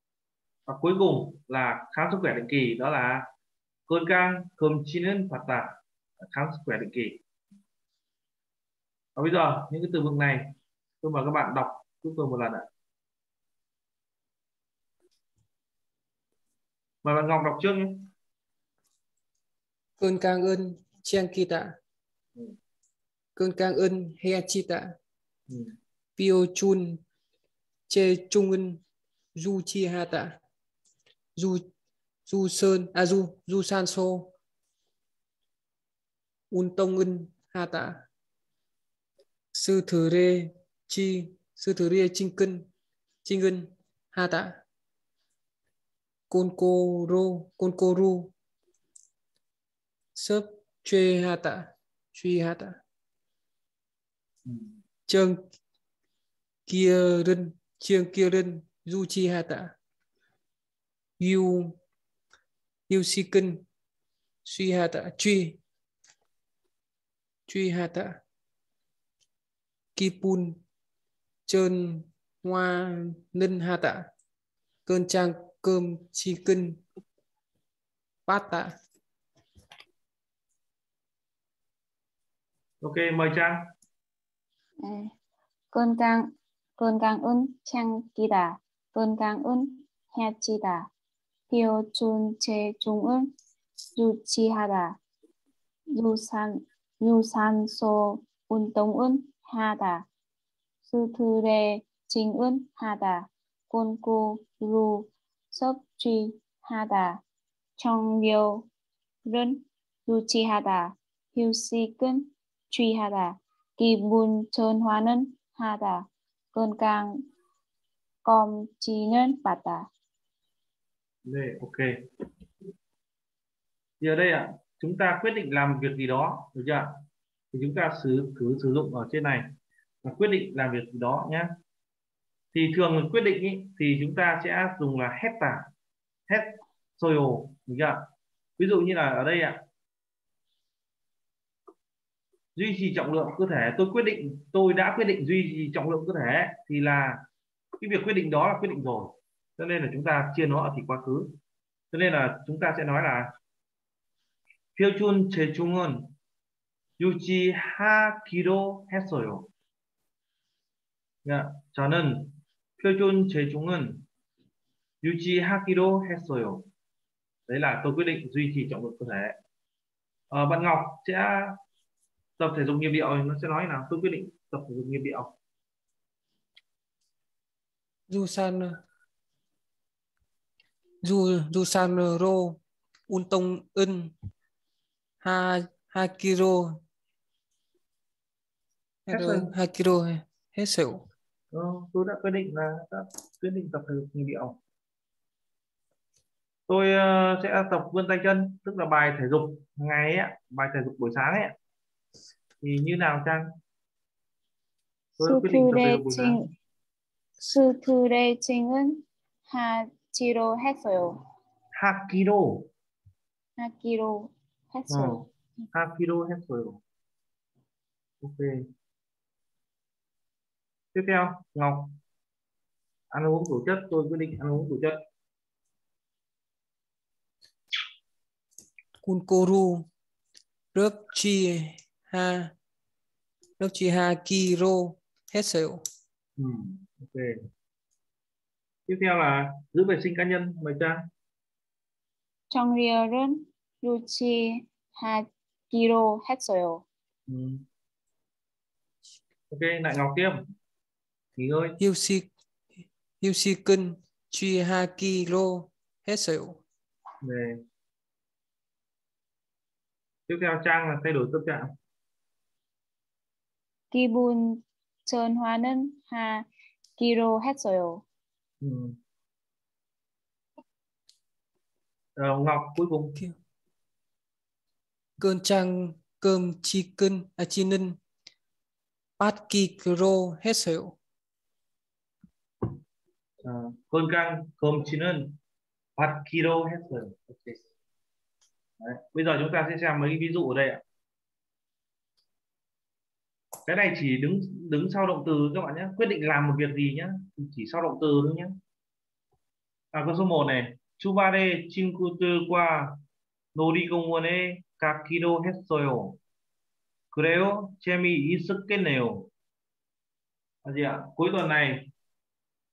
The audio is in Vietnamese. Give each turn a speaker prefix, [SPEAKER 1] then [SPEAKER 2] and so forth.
[SPEAKER 1] Và cuối cùng là khám sức khỏe định kỳ đó là cơn cang cơn chín hoặc là khám sức khỏe định kỳ. Và bây giờ những cái từ vựng này tôi mời các bạn đọc giúp tôi một lần ạ. Mời bạn Ngọc đọc trước nhé.
[SPEAKER 2] Cơn cang ơn chiang
[SPEAKER 1] kita
[SPEAKER 2] ừ. cơn cang ơn hea chita
[SPEAKER 1] ừ.
[SPEAKER 2] pio chun chê trung ân du chi ha tạ du du sơn à du du san So, un tông ân ha tạ sư thừa rê chi sư thừa rê chinh cân chinh ân ha tạ côn cô rô côn cô ru. Sớp chê ha tạ Chê
[SPEAKER 1] ha
[SPEAKER 2] tạ trường kia rinh chương kia lên du chi ha tạ. Yêu yêu si kinh suy ha tạ. Truy truy ha tạ. Kipun trơn hoa ninh ha tạ. Cơn trang cơm chi kinh bát tạ.
[SPEAKER 1] Ok mời trang.
[SPEAKER 3] Ừ. cơn trang 건강은 창기다. 건강은 해치다. 비어준 체중은 유지하다. 유산, 유산소 운동은 하다. 스트레칭은 하다. 골고루 섭취하다. 정력은 유지하다. 휴식은 취하다. 기분 전환은 하다. 건강 검진을 받아.
[SPEAKER 1] 네, ok. Giờ đây ạ, à, chúng ta quyết định làm việc gì đó, được chưa? Thì chúng ta sử cứ sử dụng ở trên này là quyết định làm việc gì đó nhé. Thì thường quyết định ý, thì chúng ta sẽ dùng là hết hecta, hect soil, được chưa? Ví dụ như là ở đây ạ, à, duy trì trọng lượng cơ thể tôi quyết định tôi đã quyết định duy trì trọng lượng cơ thể thì là cái việc quyết định đó là quyết định rồi cho nên là chúng ta chia nó ở thì quá khứ cho nên là chúng ta sẽ nói là 표준 재중은 유지하기로 했어요. 저는 표준 재중은 유지하기로 했어요. Đấy là tôi quyết định duy trì trọng lượng cơ thể. À, bạn Ngọc sẽ tập thể dục nhịp điệu thì nó sẽ nói nào tôi quyết định tập thể dục nhịp điệu
[SPEAKER 2] du san Du Dusanro Untong Un Ha Hakiro
[SPEAKER 1] rồi.
[SPEAKER 2] Hakiro hết sửu
[SPEAKER 1] Ờ, tôi đã quyết định là đã quyết định tập thể dục nhịp điệu tôi ờ, sẽ tập vươn tay chân tức là bài thể dục ngày ấy, bài thể dục buổi sáng ấy thì như nào Trang?
[SPEAKER 3] 수투레칭 수투레칭은 하지로 했어요.
[SPEAKER 1] 하기로
[SPEAKER 3] 하기로 했어요.
[SPEAKER 1] 어, 하기로 했어요. Ok. Tiếp theo, Ngọc. Ăn uống đủ chất, tôi quyết định ăn uống đủ chất.
[SPEAKER 2] Kunkuru, Rớp Chi ha. Nước chi ha kiro hết sale
[SPEAKER 1] ừ, ok. Tiếp theo là giữ vệ sinh cá nhân mời trang
[SPEAKER 3] trong riêng yuchi ha kiro hết sale
[SPEAKER 1] ừ. ok lại ngọc tiếp. Nghỉ ngơi.
[SPEAKER 2] Yuchi yuchi kun chi ha kiro hết
[SPEAKER 1] sale Tiếp theo trang là thay đổi tâm trạng.
[SPEAKER 3] 기분 전환은 하기로 했어요. 음.
[SPEAKER 1] Rồi ừ. ờ, Ngọc cuối cùng kia.
[SPEAKER 2] Cơn trăng cơm chi cân à chi ninh 받기로
[SPEAKER 1] 했어요. 어, 건강 검진은 받기로 했어요. Đấy. Bây giờ chúng ta sẽ xem mấy ví dụ ở đây ạ cái này chỉ đứng đứng sau động từ các bạn nhé. Quyết định làm một việc gì nhé. Chỉ sau động từ thôi nhé. À câu số 1 này. Chubare chinkutu qua norigomuone kakido hetsoyo. Creo chemi isukeneo. Là gì ạ? Cuối tuần này.